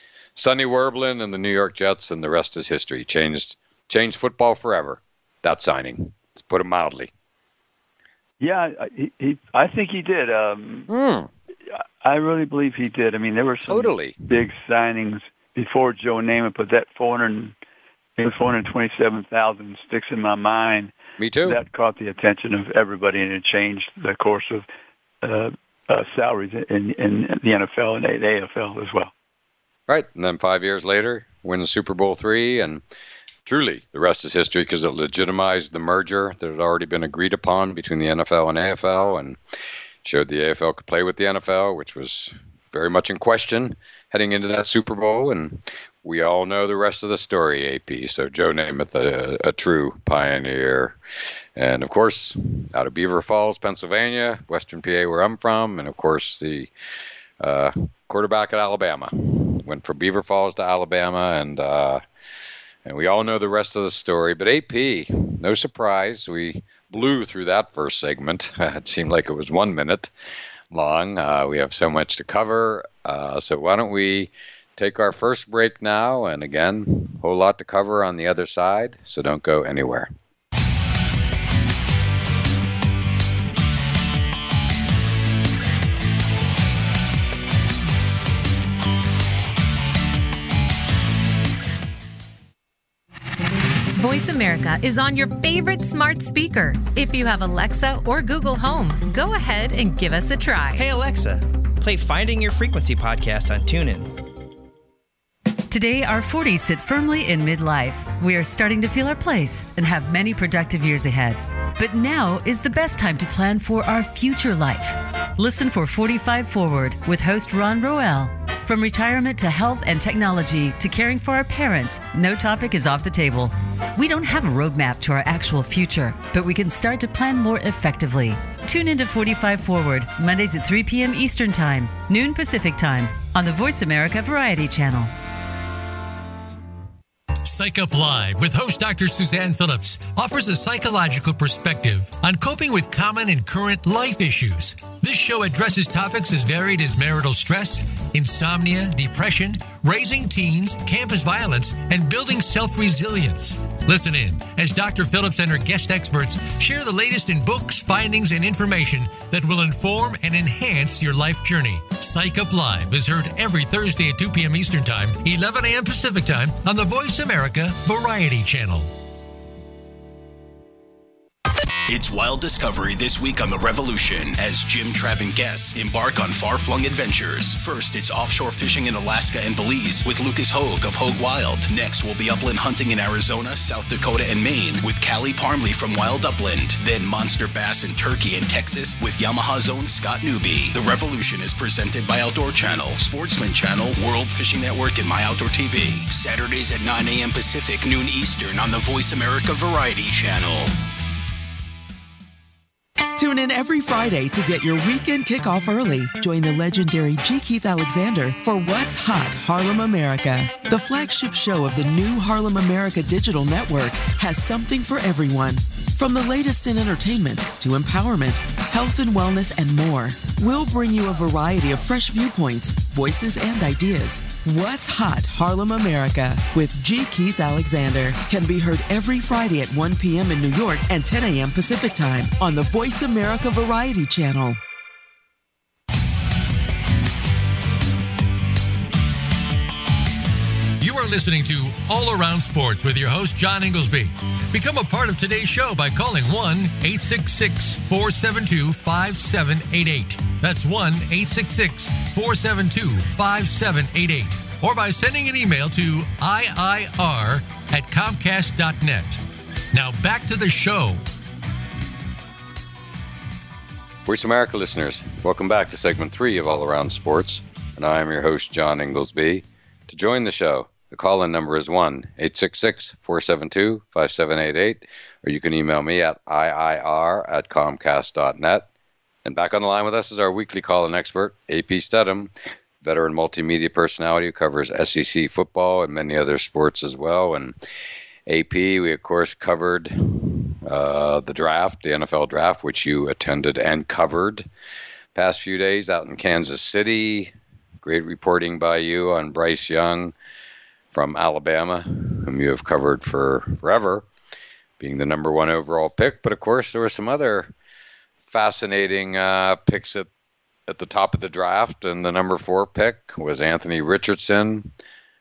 Sonny Werblin and the New York Jets, and the rest is history. Changed changed football forever. That signing, let's put it mildly. Yeah, he, he I think he did. Um, mm. I really believe he did. I mean, there were some totally big signings before Joe Namath, but that 400, 427,000 sticks in my mind. Me too. That caught the attention of everybody, and it changed the course of uh, uh, salaries in, in the NFL and the AFL as well. Right, and then five years later, win the Super Bowl three, and truly the rest is history because it legitimized the merger that had already been agreed upon between the NFL and AFL, and showed the AFL could play with the NFL, which was very much in question heading into that Super Bowl. And we all know the rest of the story, AP. So Joe Namath, a, a true pioneer. And of course, out of Beaver Falls, Pennsylvania, Western PA, where I'm from, and of course, the uh, quarterback at Alabama. Went from Beaver Falls to Alabama, and uh, and we all know the rest of the story. But AP, no surprise, we blew through that first segment. it seemed like it was one minute long. Uh, we have so much to cover. Uh, so why don't we take our first break now? And again, a whole lot to cover on the other side. So don't go anywhere. Voice America is on your favorite smart speaker. If you have Alexa or Google Home, go ahead and give us a try. Hey, Alexa, play Finding Your Frequency podcast on TuneIn. Today, our 40s sit firmly in midlife. We are starting to feel our place and have many productive years ahead. But now is the best time to plan for our future life. Listen for 45 Forward with host Ron Roel. From retirement to health and technology to caring for our parents, no topic is off the table. We don't have a roadmap to our actual future, but we can start to plan more effectively. Tune into 45 Forward, Mondays at 3 p.m. Eastern Time, noon Pacific Time, on the Voice America Variety Channel. Psych Up Live with host Dr. Suzanne Phillips offers a psychological perspective on coping with common and current life issues. This show addresses topics as varied as marital stress, insomnia, depression, raising teens, campus violence, and building self resilience. Listen in as Dr. Phillips and her guest experts share the latest in books, findings, and information that will inform and enhance your life journey. Psych Up Live is heard every Thursday at 2 p.m. Eastern Time, 11 a.m. Pacific Time on the Voice America Variety Channel. It's Wild Discovery this week on The Revolution as Jim Trav and guests embark on far flung adventures. First, it's offshore fishing in Alaska and Belize with Lucas Hogue of Hogue Wild. Next, we'll be upland hunting in Arizona, South Dakota, and Maine with Callie Parmley from Wild Upland. Then, monster bass in Turkey and Texas with Yamaha's own Scott Newby. The Revolution is presented by Outdoor Channel, Sportsman Channel, World Fishing Network, and My Outdoor TV. Saturdays at 9 a.m. Pacific, noon Eastern on the Voice America Variety Channel. Tune in every Friday to get your weekend kickoff early. Join the legendary G. Keith Alexander for What's Hot Harlem America. The flagship show of the new Harlem America Digital Network has something for everyone. From the latest in entertainment to empowerment, health and wellness, and more, we'll bring you a variety of fresh viewpoints, voices, and ideas. What's Hot Harlem America with G. Keith Alexander can be heard every Friday at 1 p.m. in New York and 10 a.m. Pacific Time on the Voice America Variety Channel. Listening to All Around Sports with your host, John Inglesby. Become a part of today's show by calling 1 866 472 5788. That's 1 866 472 5788. Or by sending an email to IIR at Comcast.net. Now back to the show. Voice America listeners, welcome back to segment three of All Around Sports, and I am your host, John Inglesby. To join the show, the call in number is 1 866 472 5788, or you can email me at IIR at Comcast.net. And back on the line with us is our weekly call in expert, AP Stedham, veteran multimedia personality who covers SEC football and many other sports as well. And AP, we of course covered uh, the draft, the NFL draft, which you attended and covered past few days out in Kansas City. Great reporting by you on Bryce Young from Alabama, whom you have covered for forever, being the number one overall pick. But of course, there were some other fascinating uh, picks at at the top of the draft, and the number four pick was Anthony Richardson